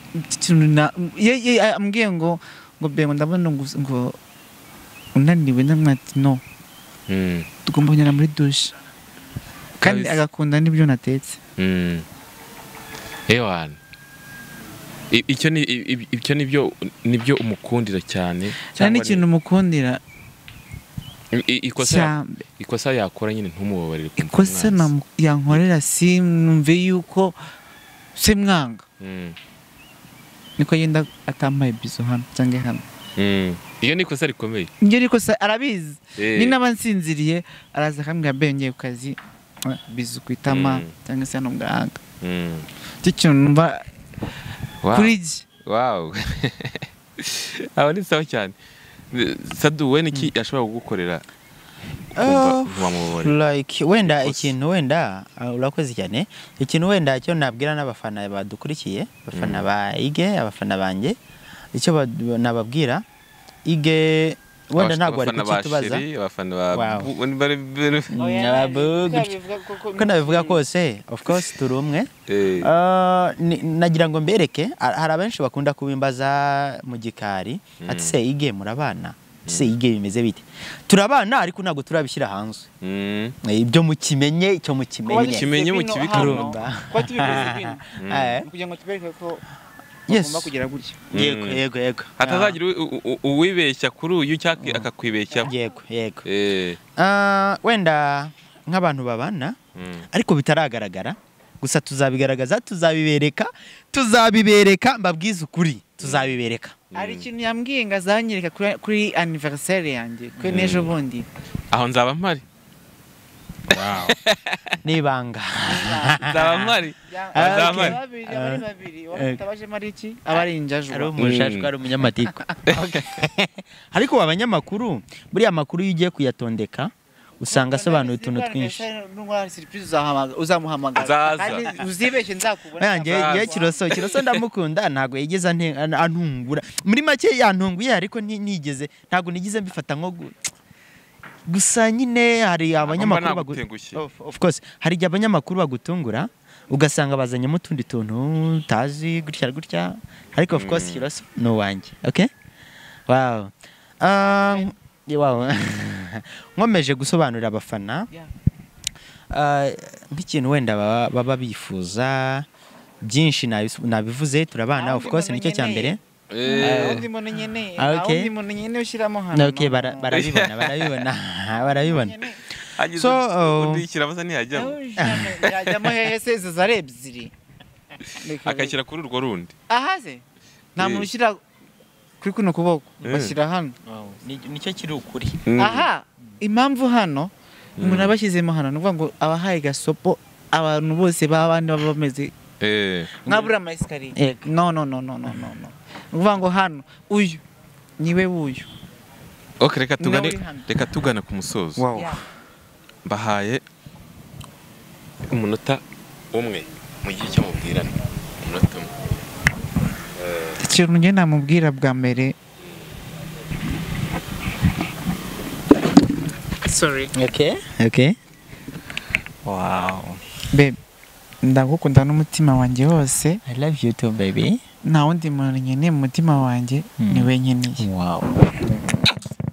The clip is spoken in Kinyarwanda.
iki kintu na ye ye ambwiye ngo ngo be ngo ndabona ngo unaniwe ndamwati no. mm, tugomba kunyura muri dushe kandi agakunda n'ibyo natetse mm. ewana icyo ni ni byo umukundira cyane. Cyangwa n'ikintu mukundira ni- i- ikosa yakora nyine ntumubabarire ikosa yankorera simwumve yuko se mwanga. Mm, niko yenda atambaye bizo hano cyangwa hano. mm. Iyo ni ikosa rikomeye njye ariko se arabizi. Eh, ni n'aba nsinziriye araza akambwira mbe ngiye ku kazi eh, bizo ku itama Mm. cyangwa se hano mu gahanga mm. icyo kintu numva Wow. kuri jye wow. Aba ni sawa cyane. Sadu we niki ashobora kugukorera? Oh, wenda Ikosa. ikintu wenda uh, urakoze cyane. Ikintu wenda cyo nabwira n'abafana badukurikiye abafana ba ige abafana banjye icyo nababwira ige wenda ntabwo ba kucyitubaza uko nabivuga kose? Of course turi umwe. Eh, Uh, nagira ngo mbereke ha- hari abenshi bakunda kubimbaza mu gikari. Ati se ige murabana se ige bimeze bite? Turabana ariko ntabwo turabishyira hanze. Mm, Eh, ibyo mukimenye icyo mukimenye Kimenye. mu kibika urumva. kuba tubikoze bino. Eh, kugira ngo tubereke ko. Bagomba kugira gutya. Yego Mm. yego yego hatazagira u- u- u- uwibeshya kuri uyu cyangwa akakwibeshyaho? Yego yego. Eh, Ah, wenda nk'abantu babana mm. ariko bitaragaragara gusa tuzabigaragaza tuzabibereka tuzabibereka mbabwize ukuri tuzabibereka. Hari ikintu yambwiye ngo azanyereka kuri- kuri anniversaire yanjye kuri n'ejo bundi aho nzaba mpari. N'ibanga nzaba mpari Ah, okay. babiri aba ari babiri. Eh. wabafite abajemo ari iki aba ari injajwa. ari umushashwa ari umunyamatiku ariko abanyamakuru buriya makuru iyo ugiye kuyatondeka usanga asobanuye utuntu twinshi. uzibeshye nzakubona. Ye kiroso kiroso ndamukunda ntabwo yigeze antungura. Muri make yantunguye ariko nti- ntigeze ntabwo nigeze mbifata nko gusa nyine hari abanyamakuru bagu- nagutengushye. of, course hari igihe abanyamakuru bagutungura ugasanga bazanyemo utundi tuntu utazi gutya gutya. Ariko of course Mm. kiroso ni uwanjye okay? Wow. Um, nkomeje gusobanurira abafana. Ah, nk'ikintu wenda baba- bifuza byinshi nabivuze turabana of course ni cyo cya mbere. Eh, nta wundi muntu nyene Ah, nta okay. wundi muntu nyene ushyiramo hano okay barabibona barabibona barabibona So, udikira amaze ntiyajyamo yajyamo hehe se izo zari ebyiri Reka- akashyira kuri urwo rundi aha se nta Eh. muntu ushyira kuri kuno kuboko Eh. bashyira hano Ni- ni cyo kiri ukuri aha impamvu hano umuntu aba ashyizemo hano ni ukuvuga ngo abahaye gasopo abantu bose baba bameze Eh, nka buriya amayesikariye no no no no no no no. Ni ukuvuga ngo hano uyu ni we wuyu. Ok reka tugana ku musozo. Wow. Mbahaye umunota umwe mu gihe cyo mubwirana umunota umwe. Ikintu njye namubwira bwa mbere sorry. Okay okay wow. Babe ndagukunda n'umutima wanjye wose. I love you too baby. Nta wundi muntu nkeneye mu mutima wanjye Mm. ni we nkeneye wow.